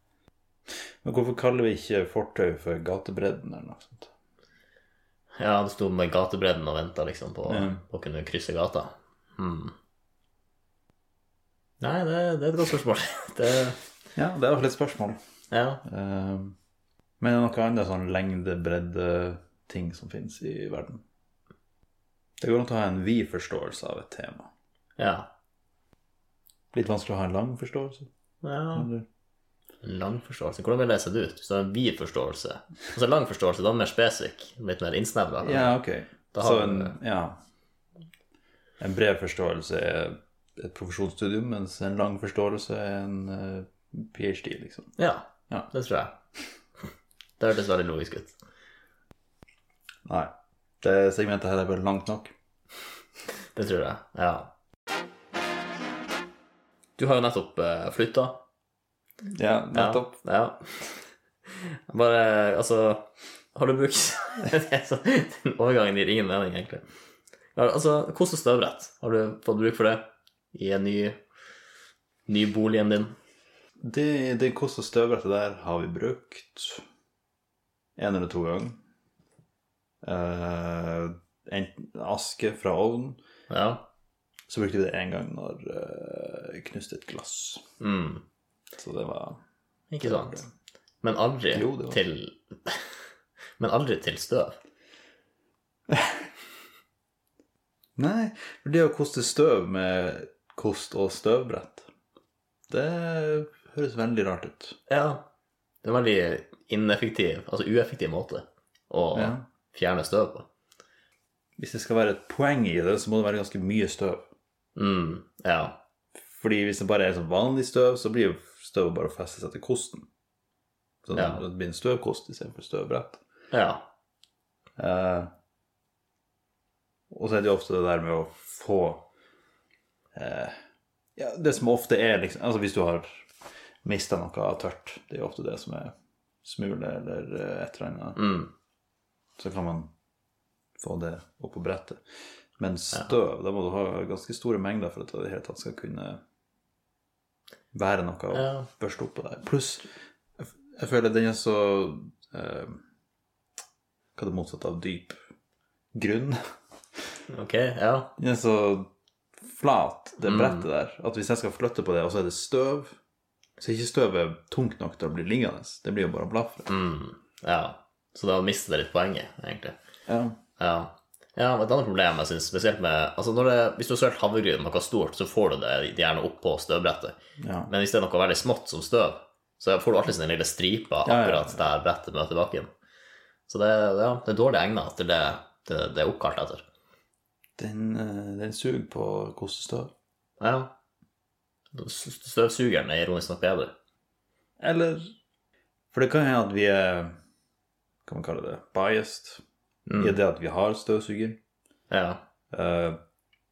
Men hvorfor kaller vi ikke fortau for gatebredden eller noe sånt? Ja, det sto med gatebredden og venta liksom på Ja. på å kunne krysse gata. Hmm. Nei, det, det er et godt spørsmål. Det, Ja, det er iallfall et spørsmål. ja. Eh, men er det noe annet sånn lengde-bredde-ting som finnes i verden? Det går an å ha en vid forståelse av et tema. ja. Litt vanskelig å ha en lang forståelse. Ja. Eller? Lang forståelse. Hvordan vil jeg lese det ut? Hvis du har en vid forståelse Altså lang forståelse, da er den mer spesifikk. Litt mer innsnevra. Ja, ok. Da Så har en, vi- ja. en bred forståelse er et profesjonsstudium, mens en lang forståelse er en eh, PhD, liksom. ja. Ja. Det tror jeg. Det hørtes veldig logisk ut. Nei. Det segmentet her er bare langt nok. Det tror jeg. Ja. Du har jo nettopp eh, flytta. Ja, nettopp. Ja. ja. Bare Altså, har du brukt det er så- Den overgangen gir ingen mening, egentlig. Ja, altså, kos og støvbrett. Har du fått bruk for det i en ny, ny boligen din? Det, det kost- og støvbrettet der har vi brukt én eller to ganger. Eh, enten aske fra ovnen, Ja. så brukte vi det én gang når eh, knuste et glass. Mm. Så det var Ikke sant. Men aldri Jo, det var- til Men aldri til støv. Nei, for det å koste støv med kost- og støvbrett, det høres veldig rart ut. Ja. Det er en veldig ineffektiv, altså ueffektiv måte å Ja. fjerne støv på. Hvis det skal være et poeng i det, så må det være ganske mye støv. Mm, ja. Fordi hvis det bare er sånn vanlig støv, så blir jo støvet bare å feste seg til kosten. Så Ja. det blir en støvkost istedenfor støvbrett. Ja. Eh, og så er det jo ofte det der med å få eh, ja, Det som ofte er liksom Altså hvis du har mista noe tørt, det er jo ofte det som er smule eller eh, et eller annet, Mm, så kan man få det opp på brettet. Men støv, da må du ha ganske store mengder for at det i det hele tatt skal kunne være noe å Ja. børste opp på der. Pluss, jeg f- jeg føler den er så eh, Hva er det motsatte av dyp? Grunn. ok, ja. Den er så flat, det brettet der, at hvis jeg skal flytte på det, og så er det støv Så er ikke støvet tungt nok til å bli liggende. Det blir jo bare blafre. Mm, ja. Så da mister det litt poenget, egentlig. Ja. Ja. ja og et annet problem jeg synes, spesielt med altså når det, Hvis du har sølt havregryn med noe stort, så får du det gjerne opp på støvbrettet. ja. Men hvis det er noe veldig smått som støv, så får du alltid den lille Ja, stripa ja, ja. akkurat der brettet møter bakken. Så det, ja, det er dårlig egnet til det det, det er oppkalt etter. Den, eh, den suger på kostestøv. Ja. Støvsugeren er ironisk nok bedre. Eller For det kan hende at vi er hva kan man kalle det biased Mm. i det at vi har støvsuger. Ja. Eh,